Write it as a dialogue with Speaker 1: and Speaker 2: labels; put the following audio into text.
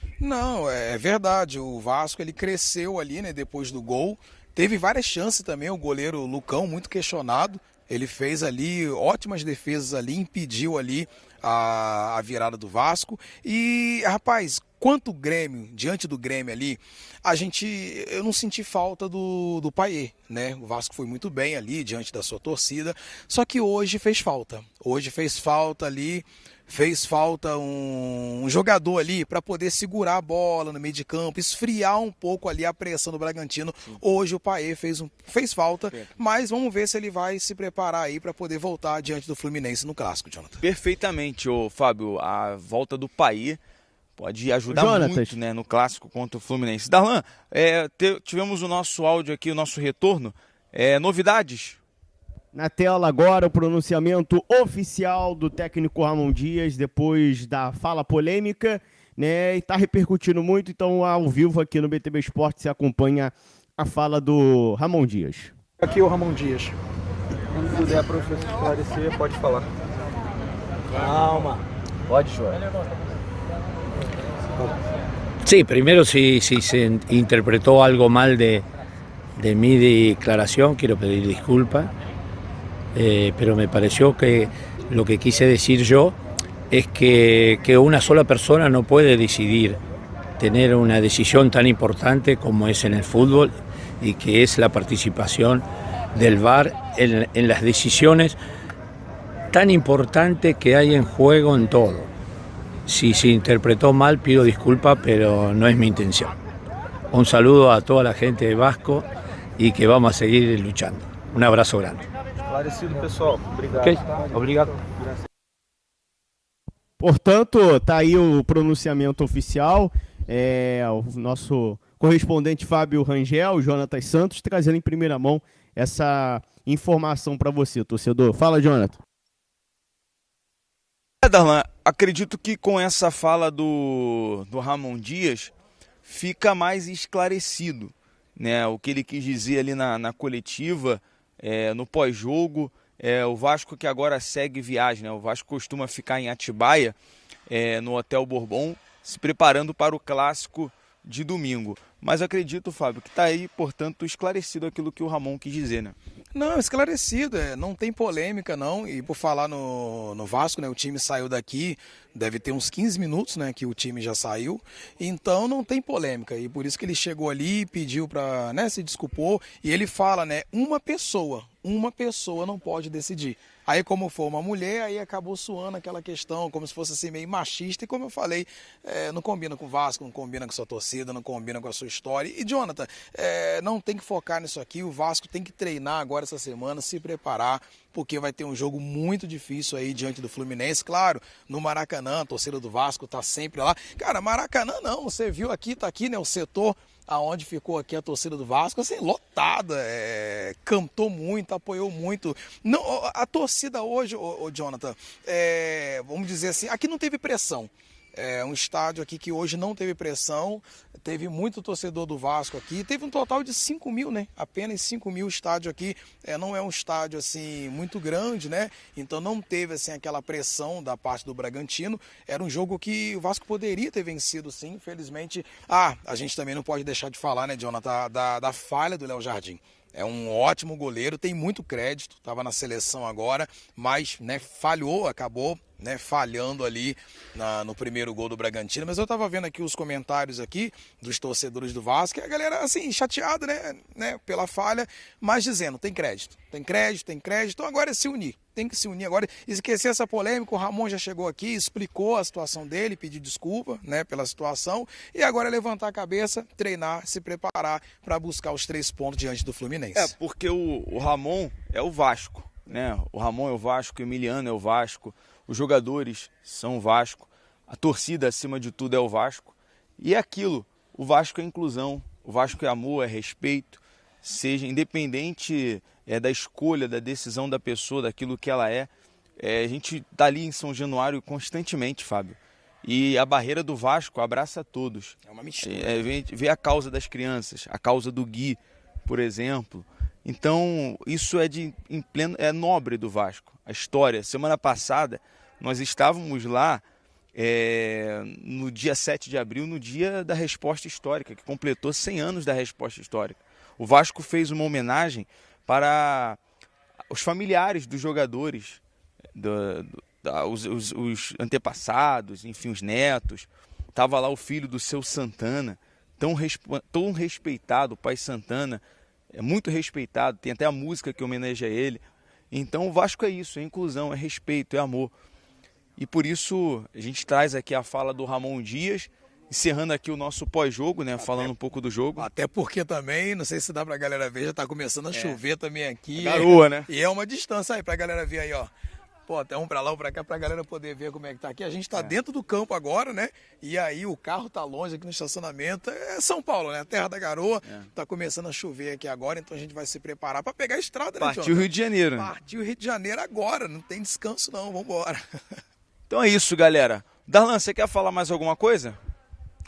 Speaker 1: Não, é, é verdade. O Vasco ele cresceu ali, né, depois do gol. Teve várias chances também, o goleiro Lucão, muito questionado. Ele fez ali ótimas defesas ali, impediu ali a, a virada do Vasco. E, rapaz, quanto o Grêmio, diante do Grêmio ali, a gente. Eu não senti falta do, do Paier, né? O Vasco foi muito bem ali, diante da sua torcida. Só que hoje fez falta. Hoje fez falta ali fez falta um, um jogador ali para poder segurar a bola no meio de campo, esfriar um pouco ali a pressão do Bragantino. Sim. Hoje o Paê fez, um, fez falta, mas vamos ver se ele vai se preparar aí para poder voltar diante do Fluminense no clássico, Jonathan.
Speaker 2: Perfeitamente, ô Fábio, a volta do Paê pode ajudar Jonathan. muito né, no clássico contra o Fluminense. Darlan, é, tivemos o nosso áudio aqui, o nosso retorno. É, novidades
Speaker 3: na tela agora o pronunciamento oficial do técnico Ramon Dias depois da fala polêmica, né? E está repercutindo muito, então ao vivo aqui no BTB Esporte se acompanha a fala do Ramon Dias.
Speaker 4: Aqui é o Ramon Dias. Quando puder, professor, esclarecer, pode falar. Calma. Pode, João.
Speaker 5: Sí, primero si, si se interpretó algo mal de, de mi declaración, quiero pedir disculpas. Eh, pero me pareció que lo que quise decir yo es que, que, una sola persona no puede decidir tener una decisión tan importante como es en el fútbol y que es la participación del VAR en, en las decisiones tan importantes que hay en juego en todo. Si se interpretó mal, pido disculpas, pero no es mi intención. Un saludo a toda la gente de Vasco y que vamos a seguir luchando. Un abrazo grande.
Speaker 4: Esclarecido, pessoal. Obrigado. Okay. Obrigado.
Speaker 3: Portanto, tá aí o pronunciamento oficial. É, o nosso correspondente Fábio Rangel, Jonatas Santos, trazendo em primeira mão essa informação para você, torcedor. Fala, Jonathan.
Speaker 2: É, Darlan, acredito que com essa fala do, do Ramon Dias fica mais esclarecido né, o que ele quis dizer ali na, na coletiva é, no pós-jogo. É, o Vasco que agora segue viagem, né? o Vasco costuma ficar em Atibaia, é, no Hotel Bourbon, se preparando para o clássico de domingo. Mas acredito, Fábio, que está aí, portanto, esclarecido aquilo que o Ramon quis dizer, né?
Speaker 1: Não, esclarecido, é, não tem polêmica não. E por falar no, no Vasco, né, o time saiu daqui, deve ter uns 15 minutos, né, que o time já saiu. Então não tem polêmica. E por isso que ele chegou ali, pediu para, né, se desculpou e ele fala, né, uma pessoa, uma pessoa não pode decidir. Aí, como for uma mulher, aí acabou suando aquela questão, como se fosse assim meio machista. E como eu falei, é, não combina com o Vasco, não combina com a sua torcida, não combina com a sua história. E, Jonathan, é, não tem que focar nisso aqui. O Vasco tem que treinar agora essa semana, se preparar, porque vai ter um jogo muito difícil aí diante do Fluminense. Claro, no Maracanã, a torcida do Vasco tá sempre lá. Cara, Maracanã não, você viu aqui, tá aqui, né, o setor aonde ficou aqui a torcida do Vasco, assim, lotada, é, cantou muito, apoiou muito. Não, a torcida hoje, o, Jonathan, é, vamos dizer assim, aqui não teve pressão. É um estádio aqui que hoje não teve pressão, teve muito torcedor do Vasco aqui, teve um total de 5 mil, né? Apenas 5 mil estádio aqui, é, não é um estádio assim muito grande, né? Então não teve assim aquela pressão da parte do Bragantino. Era um jogo que o Vasco poderia ter vencido, sim. Infelizmente, ah, a gente também não pode deixar de falar, né, Jonathan, da, da falha do Léo Jardim. É um ótimo goleiro, tem muito crédito, estava na seleção agora, mas né, falhou, acabou né, falhando ali na, no primeiro gol do Bragantino. Mas eu estava vendo aqui os comentários aqui dos torcedores do Vasco, e a galera assim, chateada né, né, pela falha, mas dizendo, tem crédito, tem crédito, tem crédito, então agora é se unir. Tem que se unir agora, esquecer essa polêmica. O Ramon já chegou aqui, explicou a situação dele, pediu desculpa né, pela situação. E agora é levantar a cabeça, treinar, se preparar para buscar os três pontos diante do Fluminense.
Speaker 2: É, porque o, o Ramon é o Vasco. Né? O Ramon é o Vasco, o Emiliano é o Vasco os jogadores são o Vasco, a torcida acima de tudo é o Vasco. E é aquilo, o Vasco é inclusão, o Vasco é amor, é respeito, seja independente é, da escolha, da decisão da pessoa, daquilo que ela é. é a gente está ali em São Januário constantemente, Fábio. E a barreira do Vasco abraça todos.
Speaker 1: É uma mistura.
Speaker 2: É, vê, vê a causa das crianças, a causa do Gui, por exemplo. Então, isso é de em pleno, é nobre do Vasco. A história. Semana passada, nós estávamos lá é, no dia 7 de abril, no dia da resposta histórica, que completou 100 anos da resposta histórica. O Vasco fez uma homenagem para os familiares dos jogadores, do, do, os, os, os, antepassados, enfim, os netos. Tava lá o filho do seu Santana, tão, tão respeitado, o pai Santana, é muito respeitado, tem até a música que homenageia ele. Então o Vasco é isso, é inclusão, é respeito, é amor. E por isso a gente traz aqui a fala do Ramon Dias, encerrando aqui o nosso pós-jogo, né? Falando um pouco do jogo.
Speaker 1: Até porque também, não sei se dá pra galera ver, já tá começando a é. chover também aqui.
Speaker 2: Garoa, né?
Speaker 1: E é uma distância aí pra galera ver aí, ó. Pô, até um pra lá, um pra cá, pra galera poder ver como é que tá aqui. A gente tá é. dentro do campo agora, né? E aí o carro tá longe aqui no estacionamento. É São Paulo, né? Terra da Garoa. É. Tá começando a chover aqui agora, então a gente vai se preparar para pegar a estrada,
Speaker 2: né, Partiu Rio de Janeiro.
Speaker 1: Partiu Rio de Janeiro agora, não tem descanso não, vambora.
Speaker 2: Então é isso, galera. Darlan, você quer falar mais alguma coisa?